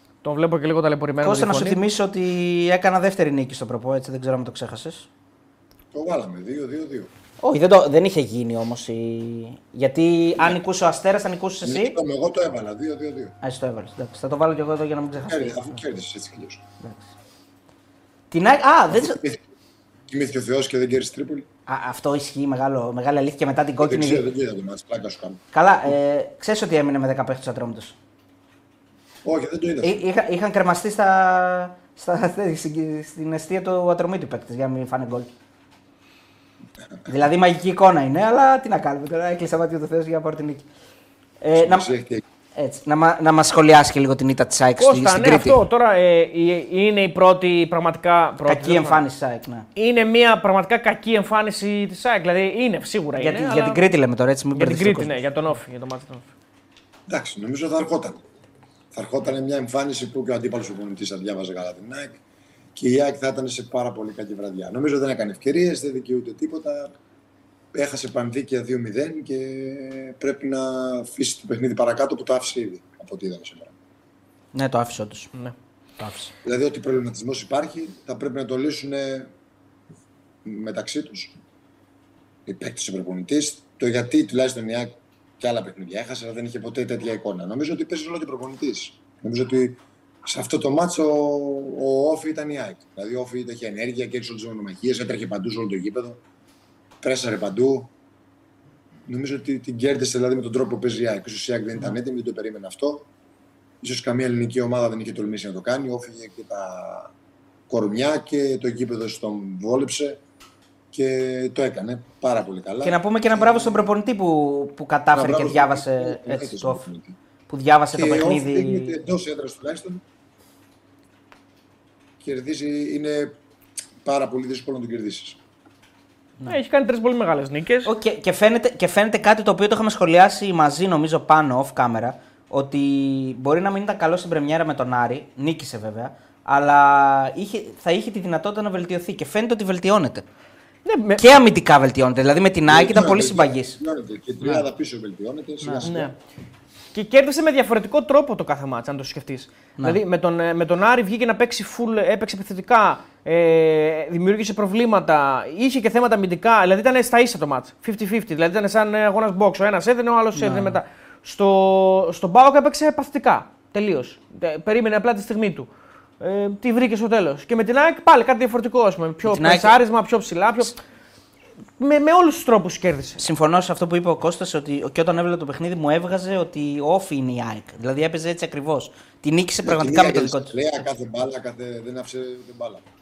τον βλέπω και λίγο ταλαιπωρημένο. με Κώστα, τη να σου φωνή. θυμίσω ότι έκανα δεύτερη νίκη στο προπό, έτσι δεν ξέρω αν το ξέχασες. Το βάλαμε. 2-2-2. Όχι, δεν, το, δεν είχε γίνει όμως. Η... Γιατί αν νικούσε ο Αστέρας, θα νικούσες εσύ. Ναι, εγώ το έβαλα. 2-2-2. Α, εσύ το έβαλες. Θα το βάλω κι εγώ εδώ για να μην ξεχαστείς. Κέρδισε, Αφού κέρδισε έτσι κι αλλιώς. Την ΑΕΚ. Α, δεν... σ- Κοιμήθηκε ο Θεός και δεν κέρδισε Τρίπολη. Α, αυτό ισχύει μεγάλο, μεγάλη αλήθεια και μετά την Δεν κόκκινη. ξέρω, δεν είδα το μάτς, πλάκα σου κάνω. Καλά, ε, ξέρεις ότι έμεινε με 10 παίχτες ατρόμητος; Όχι, δεν το είδα. Είχα, είχαν κρεμαστεί στα, στα, στην, στην αιστεία του ατρομήτου παίκτες για να μην φάνε γκολ. Δηλαδή μαγική εικόνα είναι, αλλά τι να κάνουμε τώρα. Έκλεισα μάτια του Θεού για να πάρω την νίκη. Ε, να, Εσύ έχετε- έτσι, να, μα- να μας σχολιάσει και λίγο την ήττα της ΑΕΚ στη- Κώστα, στην ναι, Κρήτη. αυτό τώρα ε, ε, είναι η πρώτη πραγματικά. Πρώτη, Κακή δεν εμφάνιση της ΑΕΚ, ναι. Είναι μια πραγματικά κακή εμφάνιση της ΑΕΚ. Δηλαδή είναι, σίγουρα Για, είναι. την- αλλά- για την Κρήτη λέμε τώρα, έτσι μην Για την μπερδευτεί ο Κρήτη, ναι, κόσμος. για τον Όφη. Για το μάτι του Όφη. Εντάξει, νομίζω θα ερχόταν. Θα ερχόταν μια εμφάνιση που και ο αντίπαλος προπονητή θα διάβαζε καλά την ΑΕΚ και η ΑΕΚ θα ήταν σε πάρα πολύ κακή βραδιά. Νομίζω δεν έκανε ευκαιρίες, δεν δικαιούται τίποτα. Έχασε πανδίκια 2-0 και πρέπει να αφήσει το παιχνίδι παρακάτω που το άφησε ήδη από ό,τι είδαμε σήμερα. Ναι, το άφησε όντως. Ναι. Το άφησε. Δηλαδή, ό,τι προβληματισμός υπάρχει θα πρέπει να το λύσουν μεταξύ τους. Οι παίκτες ο προπονητής. Το γιατί τουλάχιστον η ΑΕΚ και άλλα παιχνίδια έχασε, αλλά δεν είχε ποτέ τέτοια εικόνα. Νομίζω ότι παίζει ρόλο και προπονητής. Νομίζω ότι σε αυτό το μάτσο ο, ο Όφη ήταν η ΑΕΚ. Δηλαδή, ο Όφη είχε ενέργεια και έξω τις μονομαχίες, έτρεχε παντού σε όλο το γήπεδο. Πρέσαρε παντού. Νομίζω ότι την κέρδισε δηλαδή με τον τρόπο που παίζει η ΑΕΚ. Ίσως η ΑΕΚ δεν ήταν έτοιμη, δεν το περίμενε αυτό. Ίσως καμία ελληνική ομάδα δεν είχε τολμήσει να το κάνει. Όφυγε και τα κορμιά και το γήπεδο στον βόλεψε και το έκανε πάρα πολύ καλά. Και να πούμε και ένα μπράβο στον προπονητή που, που κατάφερε Μπράβο και στον διάβασε προπονητή, έτσι στον το όφη. προπονητή. Που διάβασε Και το ο Όφη δείχνει ότι παιχνίδι. εντός έδρας τουλάχιστον κερδίζει, είναι πάρα πολύ δύσκολο να τον κερδίσεις. Ναι, Έχει κάνει τρεις πολύ μεγάλες νίκες. Ω, Και, και, φαίνεται, και φαίνεται κάτι το οποίο το είχαμε σχολιάσει μαζί, νομίζω, πάνω, off camera. Ότι μπορεί να μην ήταν καλό στην πρεμιέρα με τον Άρη, νίκησε βέβαια, αλλά είχε, θα είχε τη δυνατότητα να βελτιωθεί και φαίνεται ότι βελτιώνεται. Ναι, με- Και αμυντικά βελτιώνεται. Δηλαδή με την ΑΕΚ ήταν πολύ συμπαγής. Βελτιώνεται. Και η τριάδα πίσω βελτιώνεται. Σιγά σιγά. Ναι. Και κέρδισε με διαφορετικό τρόπο το κάθε μάτσα, αν το σκεφτείς. Ναι. Δηλαδή με τον, ε, με τον Άρη βγήκε να παίξει full, έπαιξε επιθετικά, ε, δημιούργησε προβλήματα, είχε και θέματα αμυντικά. Δηλαδή ήταν στα ίσα το μάτς. 50-50. Δηλαδή ήταν σαν αγώνας box. Ο ένας έδινε, ο άλλος Ναι. έδινε μετά. Στο, στον Πάοκ έπαιξε παθητικά. Τελείως. Περίμενε απλά τη στιγμή του. Ε, τη βρήκε στο τέλος. Και με την ΑΕΚ πάλι κάτι διαφορετικό. Ας πούμε. Πιο την ΑΕΚ- πρεσάρισμα, πιο ψηλά. Πιο... Με, με όλους τους τρόπους κέρδισε. Συμφωνώ σε αυτό που είπε ο Κώστας ότι και όταν έβλεπε το παιχνίδι μου έβγαζε ότι όφη είναι η ΑΕΚ. Δηλαδή έπαιζε έτσι ακριβώς. Τη νίκησε πραγματικά με το δικό του. Λέει κάθε μπάλα, κάθε... δεν άφησε ούτε μπάλα.